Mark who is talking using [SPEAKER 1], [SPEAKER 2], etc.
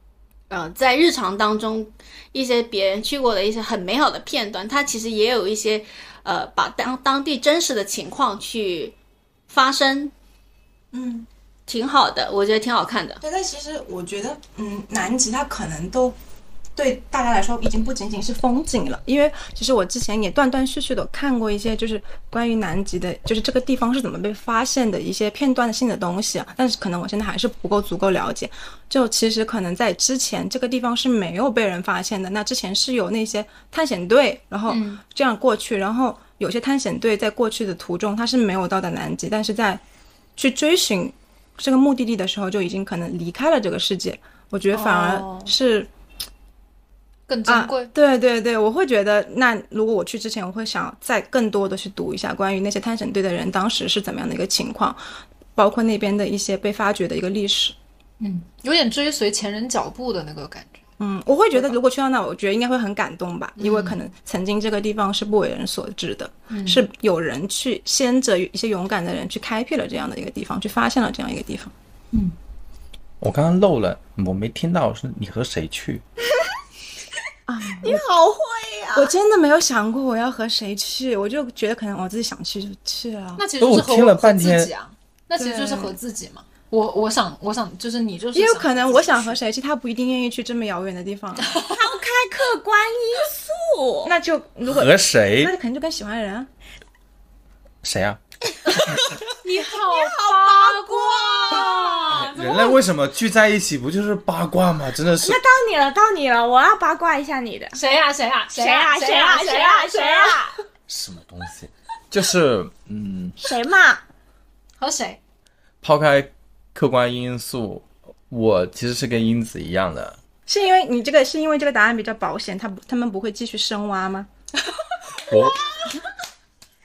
[SPEAKER 1] 呃，在日常当中一些别人去过的一些很美好的片段，它其实也有一些呃，把当当地真实的情况去发生，
[SPEAKER 2] 嗯，
[SPEAKER 1] 挺好的，我觉得挺好看的。
[SPEAKER 2] 对，但其实我觉得，嗯，南极它可能都对大家来说已经不仅仅是风景了，因为其实我之前也断断续续的看过一些就是关于南极的，就是这个地方是怎么被发现的一些片段性的东西啊，但是可能我现在还是不够足够了解。就其实可能在之前这个地方是没有被人发现的，那之前是有那些探险队，然后这样过去，然后有些探险队在过去的途中它是没有到达南极，但是在去追寻这个目的地的时候就已经可能离开了这个世界。我觉得反而是、
[SPEAKER 3] 更珍贵。
[SPEAKER 2] 啊。对对对，我会觉得，那如果我去之前，我会想再更多的去读一下关于那些探险队的人当时是怎么样的一个情况，包括那边的一些被发掘的一个历史。
[SPEAKER 3] 嗯，有点追随前人脚步的那个感觉。
[SPEAKER 2] 嗯，我会觉得，如果去到那，我觉得应该会很感动吧，因为可能曾经这个地方是不为人所知的，是有人去先着一些勇敢的人去开辟了这样的一个地方，去发现了这样一个地方。
[SPEAKER 4] 我刚刚漏了，我没听到是你和谁去。
[SPEAKER 2] 我真的没有想过我要和谁去，我就觉得可能我自己想去就去了。
[SPEAKER 3] 那其实就
[SPEAKER 4] 哦
[SPEAKER 3] 是
[SPEAKER 4] 我
[SPEAKER 3] 和
[SPEAKER 4] 听了
[SPEAKER 3] 和
[SPEAKER 4] 半
[SPEAKER 3] 自
[SPEAKER 4] 天
[SPEAKER 3] 己啊，那其实就是和自己嘛。我我想我想就是你就是
[SPEAKER 2] 也有可能
[SPEAKER 3] 自己
[SPEAKER 2] 我想
[SPEAKER 3] 去
[SPEAKER 2] 和谁去，他哦不一定愿意去这么遥远的地方。
[SPEAKER 5] 抛开客观因素，
[SPEAKER 2] 那 就如果
[SPEAKER 4] 和谁
[SPEAKER 2] 那？肯定就跟喜欢的人啊。
[SPEAKER 4] 谁啊？
[SPEAKER 3] 你好八卦，
[SPEAKER 4] 人类为什么聚在一起不就是八卦吗？真的是
[SPEAKER 5] 那到你了，到你了，我要八卦一下你的，
[SPEAKER 3] 谁呀谁呀谁
[SPEAKER 5] 谁啊
[SPEAKER 3] 谁
[SPEAKER 5] 谁啊
[SPEAKER 3] 谁
[SPEAKER 5] 谁啊谁
[SPEAKER 3] 呀？
[SPEAKER 5] 啊
[SPEAKER 4] 什么东西？就是嗯，
[SPEAKER 3] 啊
[SPEAKER 5] 谁嘛？
[SPEAKER 3] 和谁？
[SPEAKER 4] 抛开客观因素，我其实是跟英子一样的。
[SPEAKER 2] 是因为你这个是因为这个答案比较保险，他不他们不会继续深挖吗？
[SPEAKER 4] 我